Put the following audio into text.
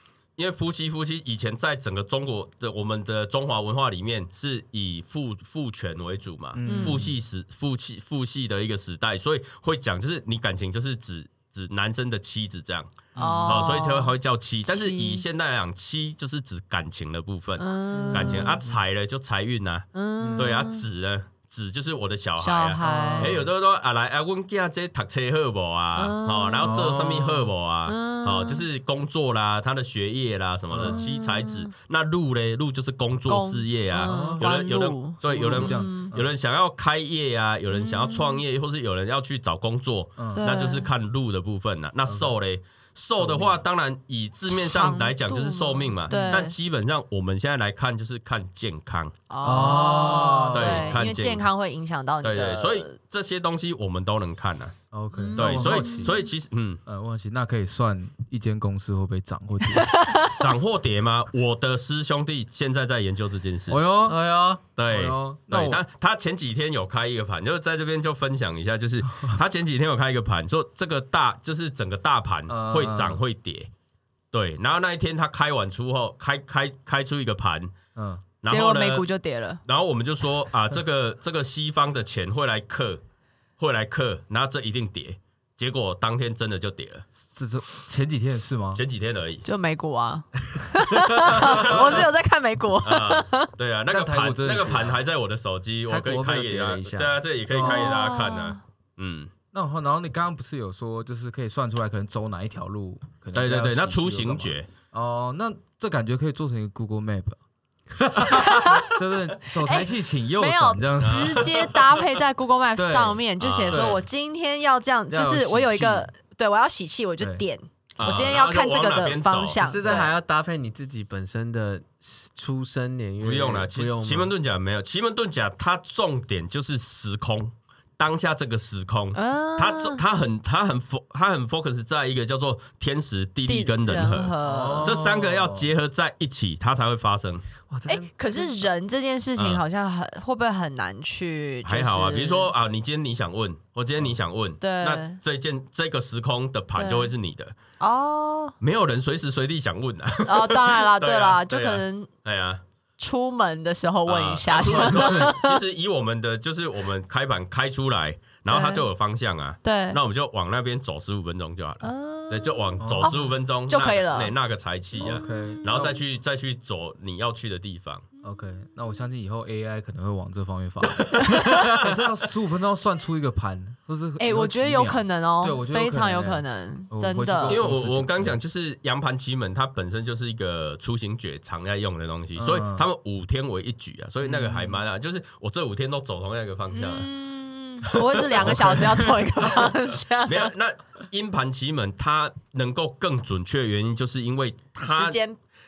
因为夫妻夫妻以前在整个中国的我们的中华文化里面是以父父权为主嘛，嗯父系时父系父系的一个时代，所以会讲就是你感情就是指指男生的妻子这样哦哦，所以才会还会叫妻。但是妻以现代来讲，妻就是指感情的部分，嗯感情啊财了就财运呐，嗯对啊子呢子就是我的小孩小啊，孩哎、有的都说啊来啊，阮囝这读册好无啊？嗯哦，然后做什么好无啊？哦，就是工作啦，他的学业啦什么哦的，七才子。那路嘞，路就是工作事业啊工。有人嗯有官路人对，有人这样子，有人想要开业啊，有人想要创业，或是有人要去找工作，嗯对那就是看路的部分了。那寿嘞，寿的啊话，当然以字面上来讲就是寿命嘛，长度嘛对但基本上我们现在来看就是看健康。哦，对看因为健健康会影响到你对对，的，所以这些东西我们都能看呐、啊。 OK，那嗯对，我所好以奇所以其实嗯，呃，我好奇，那可以算一间公司会不会涨 或跌？涨或跌吗？我的师兄弟现在在研究这件事。哦哟，哎呦，对哎呦那对，我他他前几天有开一个盘，就是在这边就分享一下，就是 他前几天有开一个盘，说这个大就是整个大盘嗯会涨会跌。对，然后那一天他开完出后，开开开出一个盘，嗯，然结后果呢，美股就跌了。然后我们就说啊，这个这个西方的钱会来克，会来克，然后这一定跌。结果当天真的就跌了，这是前几天的事吗？前几天而已。就美股啊，我是有在看美股，啊，对啊，那个但台股盘真的那个跌啊盘还在我的手机，我台可股以我开没有给跌大了一家，下对啊，这也可以开给大家看啊。嗯，那然后然后你刚刚不是有说，就是可以算出来可能走哪一条路？可能对对对，要那出行喜剧诀，或干嘛哦，那这感觉可以做成一个 Google Map，就是走财气请右哎没有转这样子。直接搭配在 Google Map 对上面，就写啊说对我今天要这样，就要有是我有一个喜对我要喜气，我就对点，啊我今天要看这个然后就往哪的边方走向。现在还要搭配你自己本身的出生年月日，不用了，不奇用吗奇门遁甲没有，奇门遁甲它重点就是时空，当下这个时空，嗯它重它很它很 fo 它很 focus 在一个叫做天时地利跟人和。哦哦和。这三个要哦结合在一起，它才会发生。哇，这哎跟，可是人这件事情嗯好像很会不会很难去？还好啊，就是比如说啊，你今天你想问，我今天你想问，对那这件这个时空的盘就会是你的。哦没有人随时随地想问啊，哦，当然 啦，对对啊啦，就对啊可能哎呀，出门的时候问一啊下啊。出门之后 其实以我们的就是我们开盘开出来，然后它就有方向啊， 对，那我们就往那边走十五分钟就好了，嗯对，就往走哦十五分钟就可以了哦那个对，那个财气啊， OK，然后再去再去走你要去的地方， OK，那我相信以后 AI 可能会往这方面 发展。我这要十五分钟要算出一个盘，就是哎，我觉得有可能能哦对我，觉得有非可常能有欸可能我，真回去的做因为。哎我公司我就刚讲就是羊盘奇门，它本身就是一个出行诀常在用的东西，嗯所以他们五天为一举啊，所以那个还蛮啊，就是我这五天都走同样一个方向啊。？嗯，不会是两个小时要做一个方向 没有，那阴盘奇门它能够更准确，的原因就是因为它时间